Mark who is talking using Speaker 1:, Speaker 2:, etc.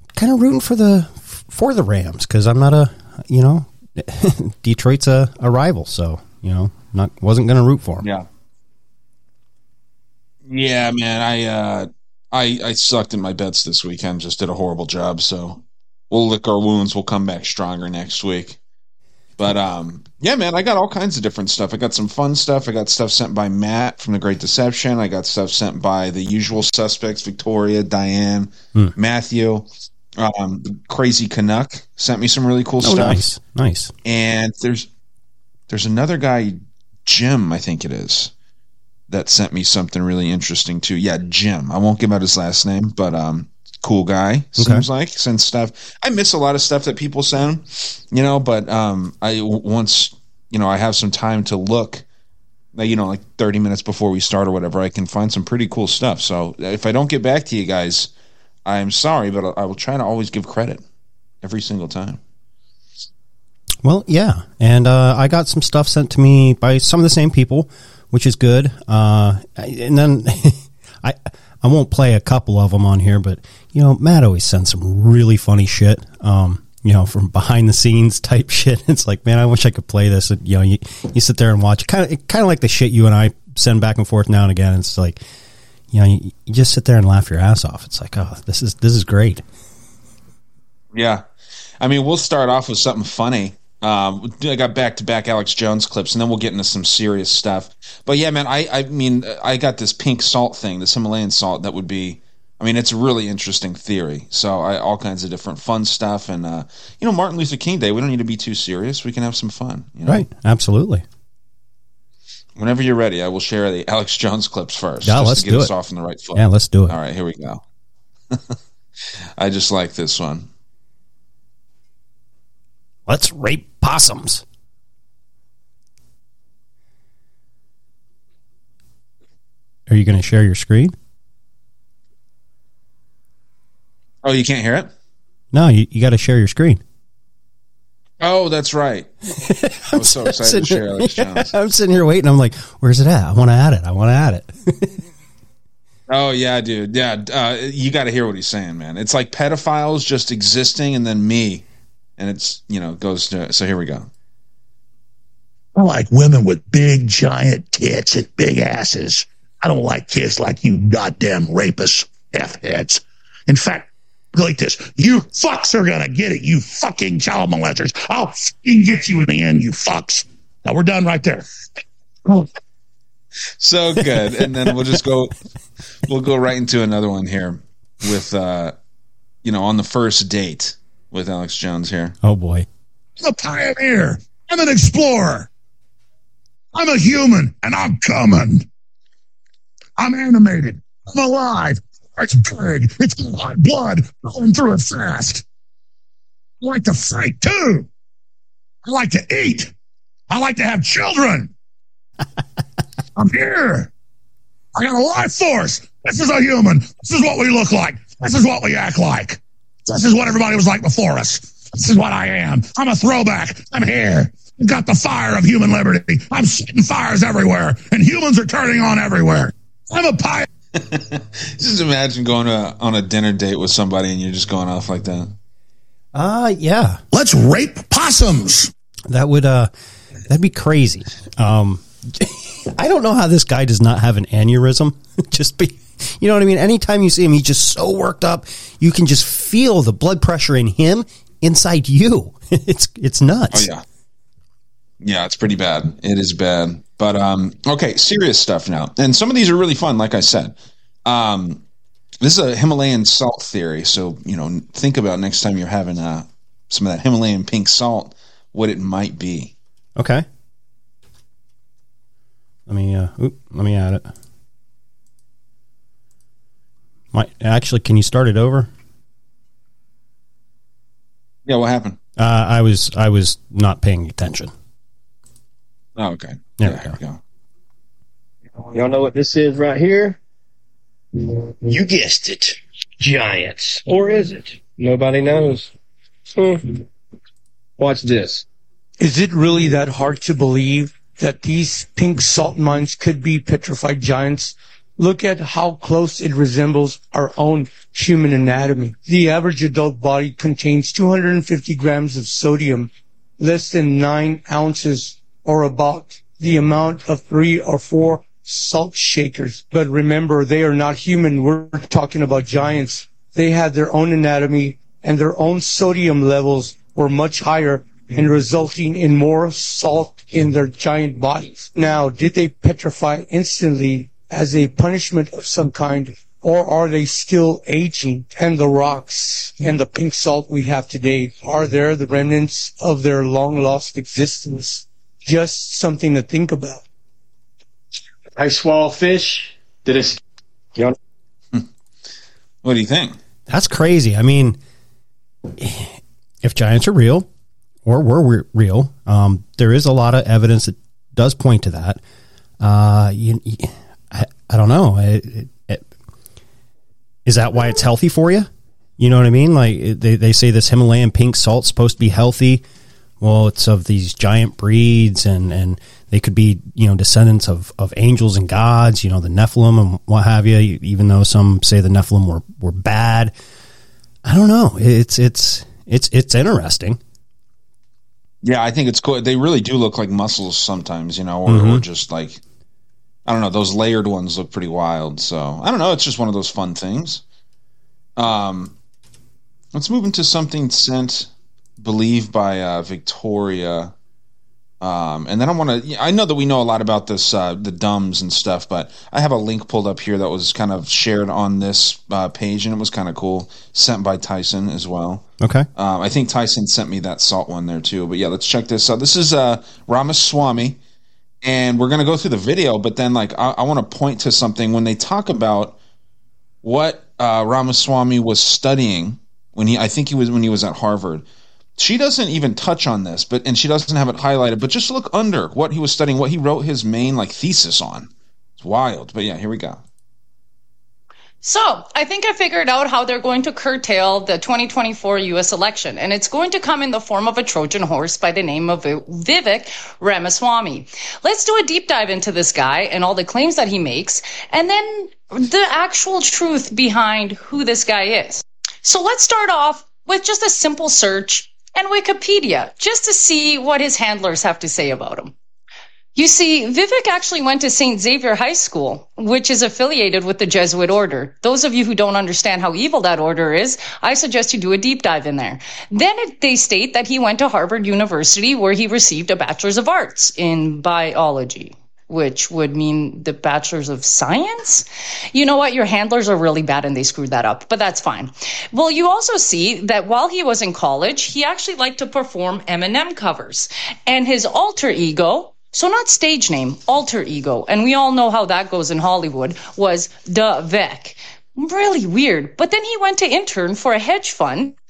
Speaker 1: kind of rooting for the for the Rams because I'm not a you know Detroit's a, a rival, so you know not wasn't going to root for him.
Speaker 2: Yeah. Yeah, man. I uh, I I sucked in my bets this weekend. Just did a horrible job. So we'll lick our wounds. We'll come back stronger next week. But um, yeah, man, I got all kinds of different stuff. I got some fun stuff. I got stuff sent by Matt from The Great Deception. I got stuff sent by the usual suspects: Victoria, Diane, hmm. Matthew. Um, Crazy Canuck sent me some really cool oh, stuff.
Speaker 1: Nice, nice.
Speaker 2: And there's there's another guy, Jim, I think it is that sent me something really interesting too. Yeah, Jim. I won't give out his last name, but um, cool guy seems okay. like sends stuff. I miss a lot of stuff that people send, you know. But um, I once you know I have some time to look. You know, like thirty minutes before we start or whatever, I can find some pretty cool stuff. So if I don't get back to you guys, I'm sorry, but I will try to always give credit every single time.
Speaker 1: Well, yeah, and uh, I got some stuff sent to me by some of the same people which is good. Uh, and then I I won't play a couple of them on here, but you know Matt always sends some really funny shit. Um, you know, from behind the scenes type shit. It's like, man, I wish I could play this. And, you know, you, you sit there and watch. Kind of, kind of like the shit you and I send back and forth now and again. It's like, you know, you, you just sit there and laugh your ass off. It's like, oh, this is this is great.
Speaker 2: Yeah, I mean, we'll start off with something funny um, I got back to back Alex Jones clips, and then we'll get into some serious stuff. But yeah, man, I, I mean, I got this pink salt thing, this Himalayan salt that would be. I mean, it's a really interesting theory. So I, all kinds of different fun stuff, and uh, you know, Martin Luther King Day. We don't need to be too serious. We can have some fun. You know?
Speaker 1: Right? Absolutely.
Speaker 2: Whenever you're ready, I will share the Alex Jones clips first.
Speaker 1: Yeah, let's
Speaker 2: to get
Speaker 1: do
Speaker 2: us
Speaker 1: it.
Speaker 2: off on the right foot.
Speaker 1: Yeah, let's do it.
Speaker 2: All right, here we go. I just like this one.
Speaker 1: Let's rape possums. Are you going to share your screen?
Speaker 2: Oh, you can't hear it?
Speaker 1: No, you, you got to share your screen.
Speaker 2: Oh, that's right. I was so excited to share Alex yeah, Jones.
Speaker 1: I'm sitting here waiting. I'm like, where's it at? I want to add it. I want to add it.
Speaker 2: oh, yeah, dude. Yeah. Uh, you got to hear what he's saying, man. It's like pedophiles just existing and then me and it's you know goes to. So here we go.
Speaker 3: I like women with big giant tits and big asses. I don't like kids like you goddamn rapists, f heads. In fact, like this, you fucks are gonna get it. You fucking child molesters. I'll fucking get you in the end. You fucks. Now we're done right there.
Speaker 2: So good, and then we'll just go. We'll go right into another one here with, uh, you know, on the first date with Alex Jones here.
Speaker 1: Oh boy.
Speaker 3: I'm a pioneer. I'm an explorer. I'm a human, and I'm coming. I'm animated. I'm alive. It's big. It's got blood going through it fast. I like to fight too. I like to eat. I like to have children. I'm here. I got a life force. This is a human. This is what we look like. This is what we act like. This is what everybody was like before us. This is what I am. I'm a throwback. I'm here. I've got the fire of human liberty. I'm setting fires everywhere, and humans are turning on everywhere. I'm a pioneer.
Speaker 2: Just imagine going to, on a dinner date with somebody and you're just going off like that.
Speaker 1: Uh yeah.
Speaker 3: Let's rape possums.
Speaker 1: That would uh that'd be crazy. Um I don't know how this guy does not have an aneurysm. just be you know what I mean? Anytime you see him, he's just so worked up. You can just feel the blood pressure in him inside you. It's it's nuts.
Speaker 2: Oh yeah. Yeah, it's pretty bad. It is bad. But um okay, serious stuff now. And some of these are really fun, like I said. Um this is a Himalayan salt theory. So, you know, think about next time you're having uh some of that Himalayan pink salt, what it might be.
Speaker 1: Okay. Let me uh oop, let me add it. Might actually can you start it over?
Speaker 2: Yeah, what happened?
Speaker 1: Uh, I was I was not paying attention.
Speaker 2: Oh, okay.
Speaker 1: There
Speaker 2: yeah,
Speaker 1: we
Speaker 2: here we go.
Speaker 4: Y'all know what this is right here? You guessed it. Giants. Or is it? Nobody knows. Hmm. Watch this.
Speaker 5: Is it really that hard to believe that these pink salt mines could be petrified giants? Look at how close it resembles our own human anatomy. The average adult body contains 250 grams of sodium, less than 9 ounces, or about the amount of three or four salt shakers. But remember, they are not human. We're talking about giants. They had their own anatomy and their own sodium levels were much higher and resulting in more salt in their giant bodies. Now, did they petrify instantly as a punishment of some kind, or are they still aging? And the rocks and the pink salt we have today, are there the remnants of their long lost existence? Just something to think about.
Speaker 4: I swallow fish. Did it? Y'all
Speaker 2: What do you think?
Speaker 1: That's crazy. I mean, if giants are real or were re- real, um, there is a lot of evidence that does point to that. Uh, you, you- I, don't know. It, it, it, is that why it's healthy for you? You know what I mean? Like they, they say this Himalayan pink salt's supposed to be healthy. Well, it's of these giant breeds, and, and they could be you know descendants of, of angels and gods. You know the Nephilim and what have you. Even though some say the Nephilim were, were bad, I don't know. It's it's it's it's interesting.
Speaker 2: Yeah, I think it's cool. They really do look like muscles sometimes, you know, or, or mm-hmm. just like I don't know. Those layered ones look pretty wild. So I don't know. It's just one of those fun things. Um, let's move into something sent, believe by uh, Victoria. Um, and then I want to. I know that we know a lot about this, uh, the dumbs and stuff, but I have a link pulled up here that was kind of shared on this uh, page, and it was kind of cool. Sent by Tyson as well.
Speaker 1: Okay.
Speaker 2: Um, I think Tyson sent me that salt one there too. But yeah, let's check this out. This is uh, Ramaswamy, and we're gonna go through the video. But then, like, I, I want to point to something when they talk about what uh, Ramaswamy was studying when he. I think he was when he was at Harvard. She doesn't even touch on this, but and she doesn't have it highlighted. But just look under what he was studying, what he wrote his main like thesis on. It's wild. But yeah, here we go.
Speaker 6: So, I think I figured out how they're going to curtail the 2024 US election, and it's going to come in the form of a Trojan horse by the name of Vivek Ramaswamy. Let's do a deep dive into this guy and all the claims that he makes, and then the actual truth behind who this guy is. So, let's start off with just a simple search and Wikipedia just to see what his handlers have to say about him. You see, Vivek actually went to St. Xavier High School, which is affiliated with the Jesuit order. Those of you who don't understand how evil that order is, I suggest you do a deep dive in there. Then they state that he went to Harvard University where he received a Bachelor's of Arts in biology which would mean the bachelor's of science. You know what? Your handlers are really bad and they screwed that up, but that's fine. Well, you also see that while he was in college, he actually liked to perform Eminem covers and his alter ego, so not stage name, alter ego. And we all know how that goes in Hollywood was Da Vek. Really weird. But then he went to intern for a hedge fund